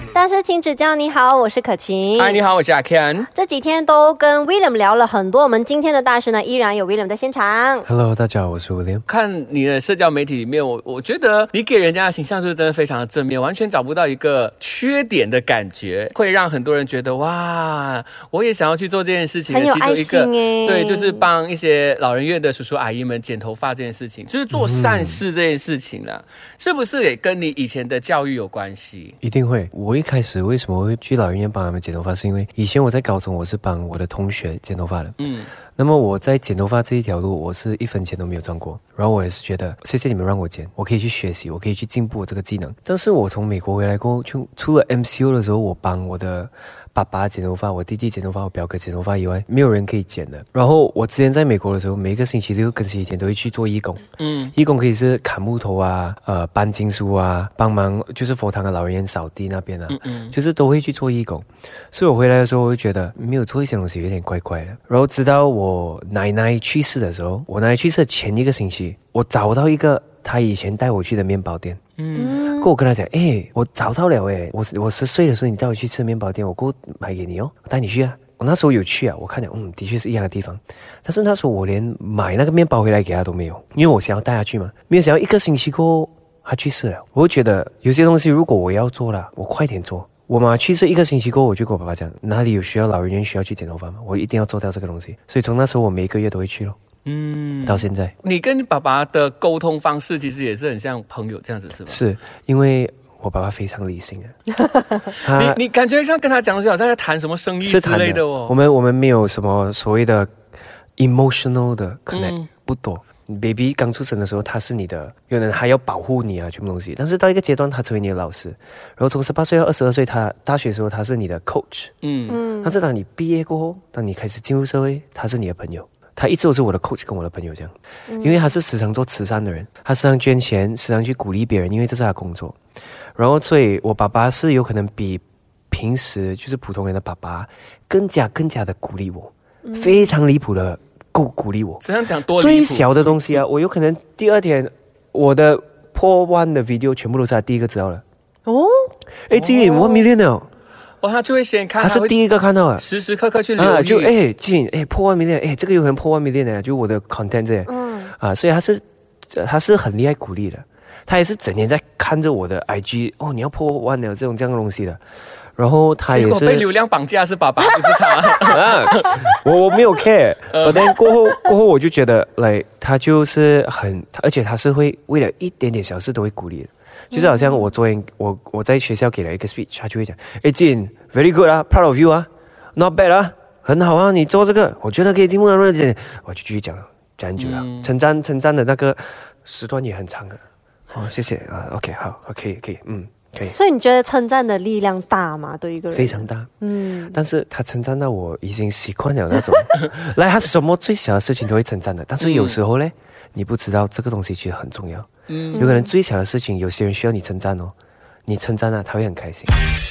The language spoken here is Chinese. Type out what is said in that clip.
大师，请指教。你好，我是可晴。嗨，你好，我是阿 Ken。这几天都跟 William 聊了很多，我们今天的大师呢，依然有 William 在现场。Hello，大家好，我是 William。看你的社交媒体里面，我我觉得你给人家的形象就是真的非常的正面，完全找不到一个缺点的感觉，会让很多人觉得哇，我也想要去做这件事情很有爱心哎对，就是帮一些老人院的叔叔阿姨们剪头发这件事情，就是做善事这件事情啦，是不是也跟你以前的教育有关系？一定会。我一开始为什么会去老人院帮他们剪头发，是因为以前我在高中我是帮我的同学剪头发的。嗯，那么我在剪头发这一条路，我是一分钱都没有赚过。然后我也是觉得，谢谢你们让我剪，我可以去学习，我可以去进步我这个技能。但是我从美国回来过后，就除了 MCU 的时候，我帮我的爸爸剪头发，我弟弟剪头发，我表哥剪头发以外，没有人可以剪的。然后我之前在美国的时候，每一个星期六跟星期天都会去做义工。嗯，义工可以是砍木头啊，呃，搬经书啊，帮忙就是佛堂的老人院扫地那边啊，嗯就是都会去做义工。所以我回来的时候，我就觉得没有做一些东西有点怪怪的。然后直到我奶奶去世的时候，我奶奶去世的前一个星期，我找到一个她以前带我去的面包店。嗯，过我跟她讲，哎，我找到了哎，我我十岁的时候你带我去吃面包店，我过买给你哦，我带你去啊。我那时候有去啊，我看了，嗯，的确是一样的地方，但是那时候我连买那个面包回来给他都没有，因为我想要带他去嘛，没有想到一个星期过后他去世了，我就觉得有些东西如果我要做了，我快点做。我妈去世一个星期过后，我就跟我爸爸讲，哪里有需要老人院需要去剪头发吗？我一定要做掉这个东西。所以从那时候我每一个月都会去咯，嗯，到现在你跟爸爸的沟通方式其实也是很像朋友这样子，是吗？是因为我爸爸非常理性啊，他你你感觉像跟他讲东西，好像在谈什么生意之类的哦。我们我们没有什么所谓的 emotional 的 connect，、嗯不多。Baby 刚出生的时候，他是你的，有人还要保护你啊，全部东西。但是到一个阶段，他成为你的老师。然后从十八岁到二十二岁，他大学的时候他是你的 coach。嗯嗯但是当你毕业过后，当你开始进入社会，他是你的朋友。他一直都是我的 coach 跟我的朋友这样，因为他是时常做慈善的人，他时常捐钱，时常去鼓励别人，因为这是他工作。然后，所以我爸爸是有可能比平时就是普通人的爸爸更加更加的鼓励我，非常离谱的够鼓励我。这样讲多最小的东西啊，我有可能第二天我的破万的 video 全部都是他第一个知道了。哦，哎，这 one million 了，哦，他就会先看，会他是第一个看到的。时时刻刻去留啊，就哎进哎破万 million，哎这个有可能破万 million 的，就我的 content 这样。嗯，啊，所以他是他是很厉害鼓励的，他也是整天在看着我的 IG 哦，你要破万了这种这样的东西的，然后他也是被流量绑架是爸爸，不是他。啊，我我没有 care，但过后过后我就觉得，来他就是很，而且他是会为了一点点小事都会鼓励的。就是好像我昨天我我在学校给了一个 speech，他就会讲，哎，Jin very good 啊，proud of you 啊，，not bad 啊，很好啊，你做这个，我觉得可以进步了，我就继续讲了，讲很久了，称赞称赞的那个时段也很长啊。哦，谢谢啊，OK，好，OK，可以，嗯，所以你觉得称赞的力量大吗？对一个人。非常大，嗯，但是他称赞到我已经习惯了那种，来，他什么最小的事情都会称赞的，但是有时候呢，你不知道这个东西其实很重要，嗯，有可能最小的事情，有些人需要你称赞哦，你称赞了，他会很开心。